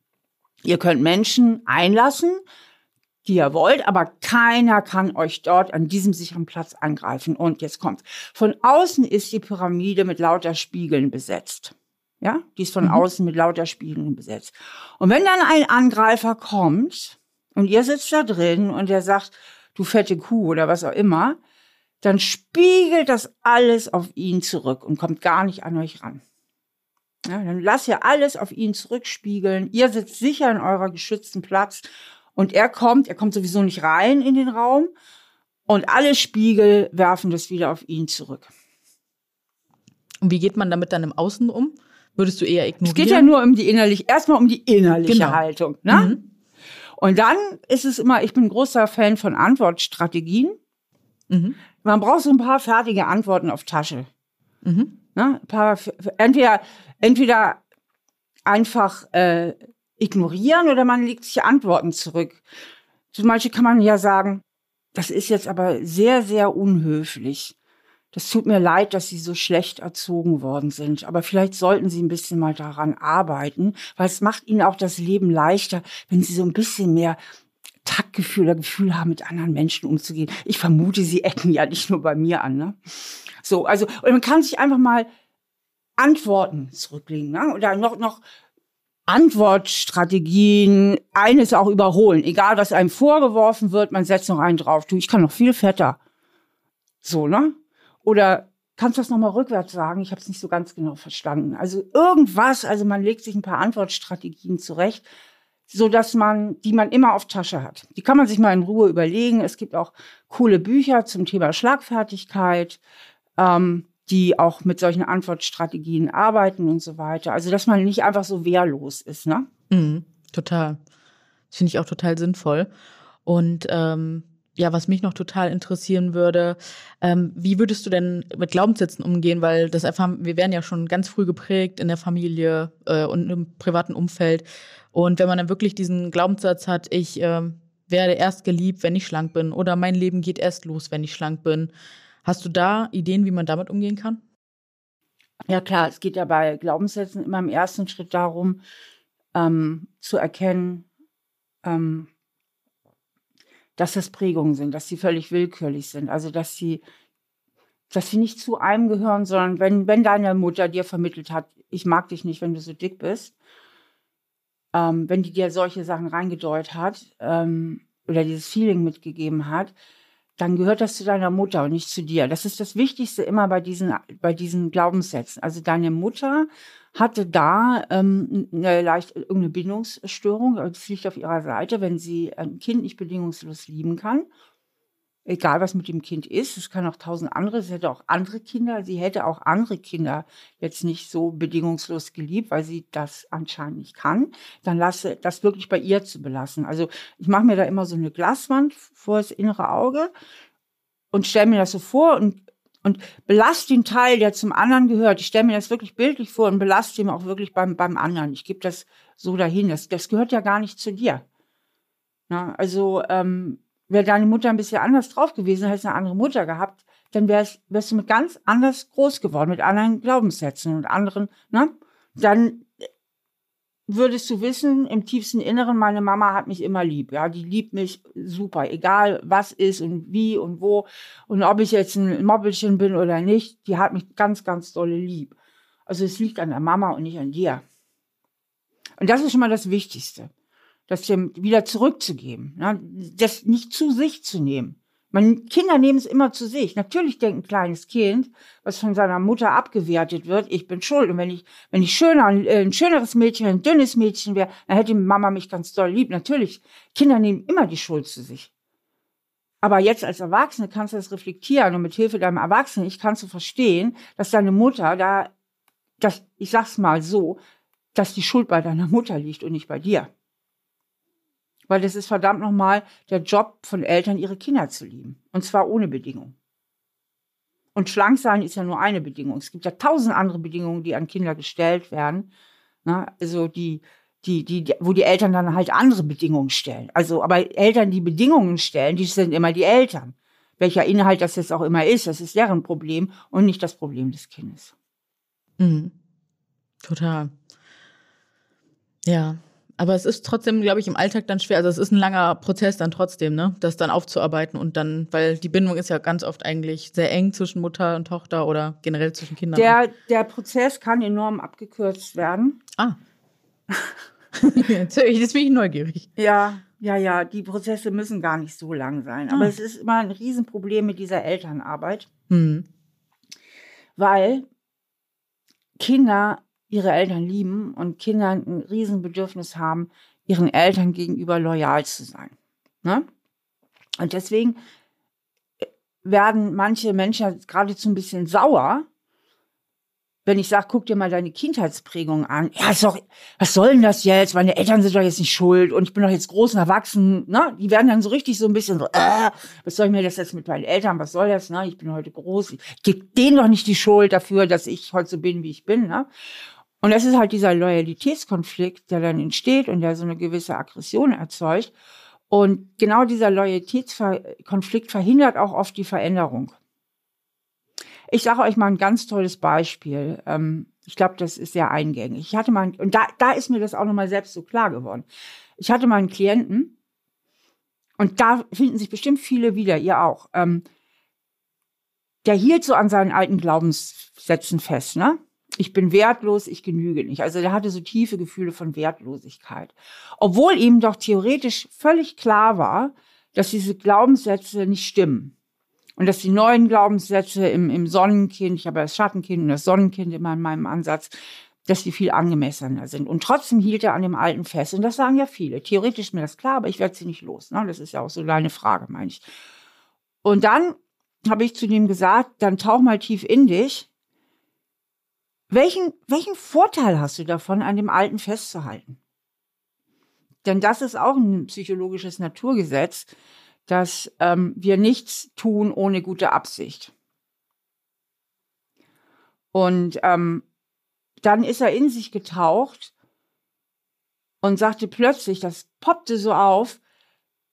Ihr könnt Menschen einlassen, die ihr wollt, aber keiner kann euch dort an diesem sicheren Platz angreifen. Und jetzt kommt's. Von außen ist die Pyramide mit lauter Spiegeln besetzt. Ja, die ist von mhm. außen mit lauter Spiegeln besetzt. Und wenn dann ein Angreifer kommt und ihr sitzt da drin und er sagt, du fette Kuh oder was auch immer, dann spiegelt das alles auf ihn zurück und kommt gar nicht an euch ran. Ja, dann lasst ihr alles auf ihn zurückspiegeln. Ihr sitzt sicher in eurer geschützten Platz und er kommt, er kommt sowieso nicht rein in den Raum und alle Spiegel werfen das wieder auf ihn zurück. Und wie geht man damit dann im Außen um? Würdest du eher ignorieren? Es geht ja nur um die innerliche, erstmal um die innerliche genau. Haltung. Ne? Mhm. Und dann ist es immer, ich bin ein großer Fan von Antwortstrategien. Mhm. Man braucht so ein paar fertige Antworten auf Tasche. Mhm. Ne? Ein paar, entweder, entweder einfach äh, ignorieren oder man legt sich Antworten zurück. Zum Beispiel kann man ja sagen, das ist jetzt aber sehr, sehr unhöflich. Das tut mir leid, dass Sie so schlecht erzogen worden sind. Aber vielleicht sollten Sie ein bisschen mal daran arbeiten, weil es macht Ihnen auch das Leben leichter, wenn Sie so ein bisschen mehr Taktgefühl oder Gefühl haben, mit anderen Menschen umzugehen. Ich vermute, Sie ecken ja nicht nur bei mir an. Ne? So, also, und man kann sich einfach mal Antworten zurücklegen. Ne? Oder noch, noch Antwortstrategien, eines auch überholen. Egal, was einem vorgeworfen wird, man setzt noch einen drauf. Du, ich kann noch viel fetter. So, ne? Oder kannst du das nochmal rückwärts sagen? Ich habe es nicht so ganz genau verstanden. Also irgendwas, also man legt sich ein paar Antwortstrategien zurecht, so dass man, die man immer auf Tasche hat. Die kann man sich mal in Ruhe überlegen. Es gibt auch coole Bücher zum Thema Schlagfertigkeit. Ähm, die auch mit solchen Antwortstrategien arbeiten und so weiter. Also, dass man nicht einfach so wehrlos ist, ne? Mhm, total. Das finde ich auch total sinnvoll. Und ähm, ja, was mich noch total interessieren würde, ähm, wie würdest du denn mit Glaubenssätzen umgehen? Weil das erfahren, wir werden ja schon ganz früh geprägt in der Familie äh, und im privaten Umfeld. Und wenn man dann wirklich diesen Glaubenssatz hat, ich äh, werde erst geliebt, wenn ich schlank bin, oder mein Leben geht erst los, wenn ich schlank bin, Hast du da Ideen, wie man damit umgehen kann? Ja klar, es geht ja bei Glaubenssätzen immer im ersten Schritt darum, ähm, zu erkennen, ähm, dass das Prägungen sind, dass sie völlig willkürlich sind. Also dass sie, dass sie nicht zu einem gehören, sondern wenn, wenn deine Mutter dir vermittelt hat, ich mag dich nicht, wenn du so dick bist, ähm, wenn die dir solche Sachen reingedeutet hat ähm, oder dieses Feeling mitgegeben hat, dann gehört das zu deiner Mutter und nicht zu dir. Das ist das Wichtigste immer bei diesen, bei diesen Glaubenssätzen. Also deine Mutter hatte da ähm, eine leicht irgendeine Bindungsstörung, das liegt auf ihrer Seite, wenn sie ein Kind nicht bedingungslos lieben kann egal was mit dem Kind ist, es kann auch tausend andere, es hätte auch andere Kinder, sie hätte auch andere Kinder jetzt nicht so bedingungslos geliebt, weil sie das anscheinend nicht kann, dann lasse das wirklich bei ihr zu belassen. Also ich mache mir da immer so eine Glaswand vor das innere Auge und stelle mir das so vor und und belast den Teil, der zum anderen gehört. Ich stelle mir das wirklich bildlich vor und belast ihn auch wirklich beim, beim anderen. Ich gebe das so dahin. Das, das gehört ja gar nicht zu dir. Ja, also ähm, wäre deine Mutter ein bisschen anders drauf gewesen, hättest eine andere Mutter gehabt, dann wärst, wärst du mit ganz anders groß geworden, mit anderen Glaubenssätzen und anderen, ne? Dann würdest du wissen, im tiefsten Inneren, meine Mama hat mich immer lieb, ja, die liebt mich super, egal was ist und wie und wo und ob ich jetzt ein Mobbelchen bin oder nicht, die hat mich ganz, ganz dolle lieb. Also es liegt an der Mama und nicht an dir. Und das ist schon mal das Wichtigste das dem wieder zurückzugeben, ne? das nicht zu sich zu nehmen. Man, Kinder nehmen es immer zu sich. Natürlich denkt ein kleines Kind, was von seiner Mutter abgewertet wird, ich bin schuld. Und wenn ich, wenn ich schöner, äh, ein schöneres Mädchen, ein dünnes Mädchen wäre, dann hätte Mama mich ganz doll lieb. Natürlich, Kinder nehmen immer die Schuld zu sich. Aber jetzt als Erwachsene kannst du das reflektieren und mit Hilfe deinem Erwachsenen, ich kannst du verstehen, dass deine Mutter da, dass, ich sag's mal so, dass die Schuld bei deiner Mutter liegt und nicht bei dir. Weil das ist verdammt nochmal der Job von Eltern, ihre Kinder zu lieben. Und zwar ohne Bedingung. Und schlank sein ist ja nur eine Bedingung. Es gibt ja tausend andere Bedingungen, die an Kinder gestellt werden. Na, also die, die, die, wo die Eltern dann halt andere Bedingungen stellen. Also, aber Eltern, die Bedingungen stellen, die sind immer die Eltern. Welcher Inhalt das jetzt auch immer ist, das ist deren Problem und nicht das Problem des Kindes. Mhm. Total. Ja, aber es ist trotzdem, glaube ich, im Alltag dann schwer. Also es ist ein langer Prozess dann trotzdem, ne? Das dann aufzuarbeiten und dann, weil die Bindung ist ja ganz oft eigentlich sehr eng zwischen Mutter und Tochter oder generell zwischen Kindern. Der, der Prozess kann enorm abgekürzt werden. Ah. Jetzt bin ich neugierig. Ja, ja, ja, die Prozesse müssen gar nicht so lang sein. Aber ah. es ist immer ein Riesenproblem mit dieser Elternarbeit. Mhm. Weil Kinder ihre Eltern lieben und Kinder ein Riesenbedürfnis haben, ihren Eltern gegenüber loyal zu sein. Ne? Und deswegen werden manche Menschen geradezu ein bisschen sauer, wenn ich sage, guck dir mal deine Kindheitsprägung an. Ja, ist doch, was soll denn das jetzt? Meine Eltern sind doch jetzt nicht schuld und ich bin doch jetzt groß und erwachsen. Ne? Die werden dann so richtig so ein bisschen so, äh, was soll ich mir das jetzt mit meinen Eltern? Was soll das? Ne? Ich bin heute groß. Ich gebe denen doch nicht die Schuld dafür, dass ich heute so bin, wie ich bin. Ne? Und das ist halt dieser Loyalitätskonflikt, der dann entsteht und der so eine gewisse Aggression erzeugt. Und genau dieser Loyalitätskonflikt verhindert auch oft die Veränderung. Ich sage euch mal ein ganz tolles Beispiel. Ähm, ich glaube, das ist sehr eingängig. Ich hatte mal, und da, da ist mir das auch nochmal selbst so klar geworden. Ich hatte mal einen Klienten, und da finden sich bestimmt viele wieder, ihr auch. Ähm, der hielt so an seinen alten Glaubenssätzen fest, ne? Ich bin wertlos, ich genüge nicht. Also der hatte so tiefe Gefühle von Wertlosigkeit. Obwohl ihm doch theoretisch völlig klar war, dass diese Glaubenssätze nicht stimmen. Und dass die neuen Glaubenssätze im, im Sonnenkind, ich habe das Schattenkind und das Sonnenkind immer in meinem Ansatz, dass die viel angemessener sind. Und trotzdem hielt er an dem Alten fest. Und das sagen ja viele. Theoretisch ist mir das klar, aber ich werde sie nicht los. Ne? Das ist ja auch so deine Frage, meine ich. Und dann habe ich zu ihm gesagt, dann tauch mal tief in dich. Welchen, welchen Vorteil hast du davon, an dem Alten festzuhalten? Denn das ist auch ein psychologisches Naturgesetz, dass ähm, wir nichts tun ohne gute Absicht. Und ähm, dann ist er in sich getaucht und sagte plötzlich, das poppte so auf,